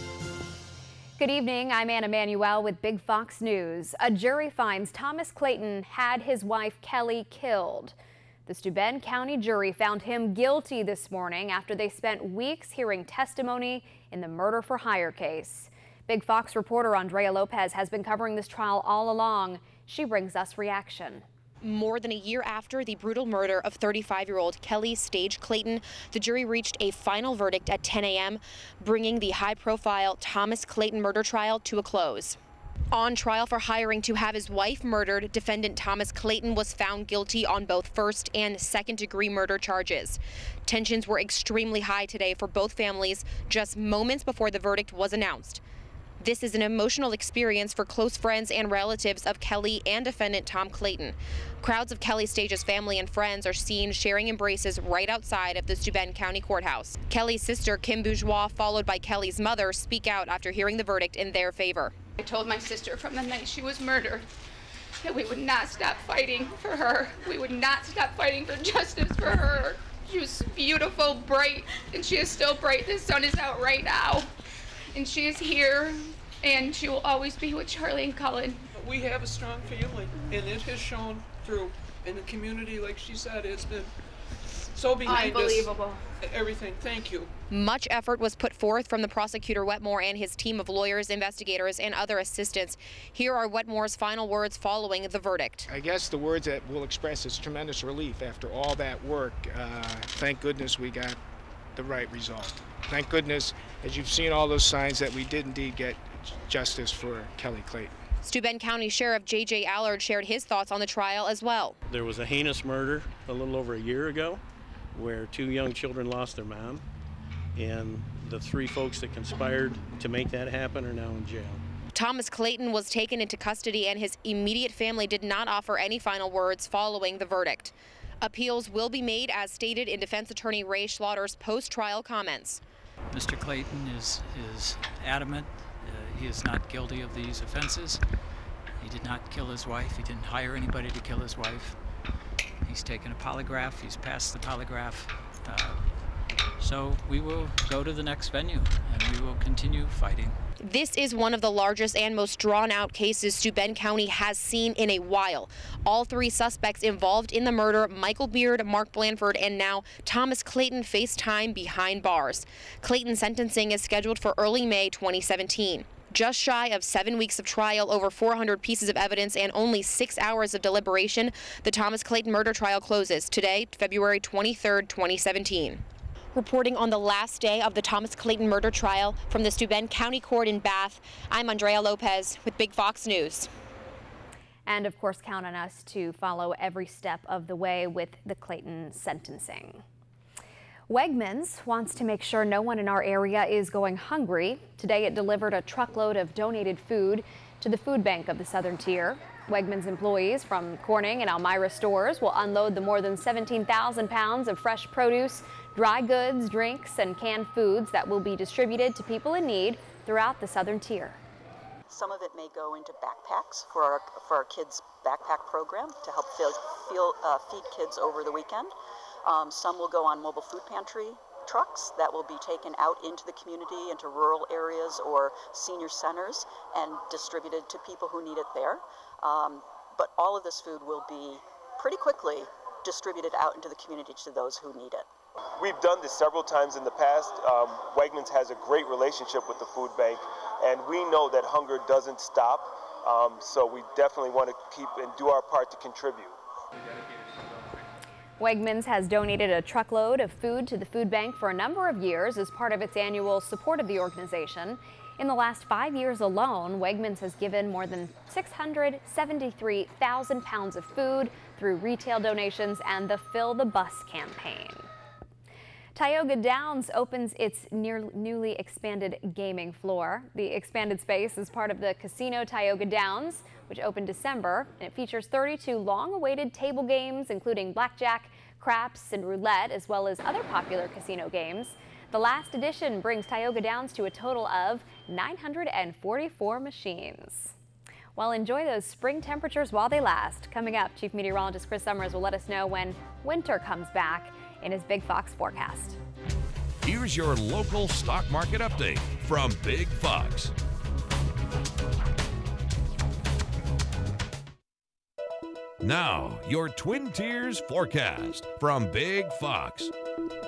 Good evening. I'm Anna Manuel with Big Fox News. A jury finds Thomas Clayton had his wife Kelly killed. The Steuben County jury found him guilty this morning after they spent weeks hearing testimony in the murder for hire case. Big Fox reporter Andrea Lopez has been covering this trial all along. She brings us reaction. More than a year after the brutal murder of 35 year old Kelly Stage Clayton, the jury reached a final verdict at 10 a.m., bringing the high profile Thomas Clayton murder trial to a close. On trial for hiring to have his wife murdered, defendant Thomas Clayton was found guilty on both first and second degree murder charges. Tensions were extremely high today for both families just moments before the verdict was announced. This is an emotional experience for close friends and relatives of Kelly and defendant Tom Clayton. Crowds of Kelly Stage's family and friends are seen sharing embraces right outside of the Steuben County Courthouse. Kelly's sister, Kim Bourgeois, followed by Kelly's mother, speak out after hearing the verdict in their favor. I told my sister from the night she was murdered that we would not stop fighting for her. We would not stop fighting for justice for her. She was beautiful, bright, and she is still bright. The sun is out right now. And she is here and she will always be with Charlie and Colin. We have a strong family, and it has shown through in the community. Like she said, it's been so behind Unbelievable. us. Everything. Thank you. Much effort was put forth from the prosecutor Wetmore and his team of lawyers, investigators, and other assistants. Here are Wetmore's final words following the verdict. I guess the words that we'll express is tremendous relief after all that work. Uh, thank goodness we got the right result. Thank goodness, as you've seen all those signs, that we did indeed get justice for Kelly Clayton. Steuben County Sheriff J.J. Allard shared his thoughts on the trial as well. There was a heinous murder a little over a year ago where two young children lost their mom, and the three folks that conspired to make that happen are now in jail. Thomas Clayton was taken into custody, and his immediate family did not offer any final words following the verdict. Appeals will be made as stated in defense attorney Ray Schlather's post trial comments. Mr. Clayton is, is adamant he is not guilty of these offenses. He did not kill his wife. He didn't hire anybody to kill his wife. He's taken a polygraph. He's passed the polygraph. Uh, so we will go to the next venue and we will continue fighting. This is one of the largest and most drawn out cases Steuben County has seen in a while. All three suspects involved in the murder, Michael Beard, Mark Blanford, and now Thomas Clayton, face time behind bars. Clayton's sentencing is scheduled for early May 2017. Just shy of seven weeks of trial, over 400 pieces of evidence, and only six hours of deliberation, the Thomas Clayton murder trial closes today, February 23, 2017. Reporting on the last day of the Thomas Clayton murder trial from the Steuben County Court in Bath, I'm Andrea Lopez with Big Fox News. And of course, count on us to follow every step of the way with the Clayton sentencing. Wegmans wants to make sure no one in our area is going hungry. Today it delivered a truckload of donated food to the food bank of the Southern Tier. Wegmans employees from Corning and Elmira stores will unload the more than 17,000 pounds of fresh produce, dry goods, drinks, and canned foods that will be distributed to people in need throughout the Southern Tier. Some of it may go into backpacks for our, for our kids' backpack program to help feel, feel, uh, feed kids over the weekend. Um, some will go on mobile food pantry trucks that will be taken out into the community, into rural areas or senior centers, and distributed to people who need it there. Um, but all of this food will be pretty quickly distributed out into the community to those who need it. We've done this several times in the past. Um, Wegmans has a great relationship with the food bank, and we know that hunger doesn't stop. Um, so we definitely want to keep and do our part to contribute. Wegmans has donated a truckload of food to the food bank for a number of years as part of its annual support of the organization. In the last five years alone, Wegmans has given more than 673,000 pounds of food through retail donations and the Fill the Bus campaign. Tioga Downs opens its newly expanded gaming floor. The expanded space is part of the Casino Tioga Downs, which opened December, and it features 32 long-awaited table games, including blackjack, craps, and roulette, as well as other popular casino games. The last edition brings Tioga Downs to a total of 944 machines. Well, enjoy those spring temperatures while they last. Coming up, Chief Meteorologist Chris Summers will let us know when winter comes back in his Big Fox forecast. Here's your local stock market update from Big Fox. Now, your Twin Tiers forecast from Big Fox.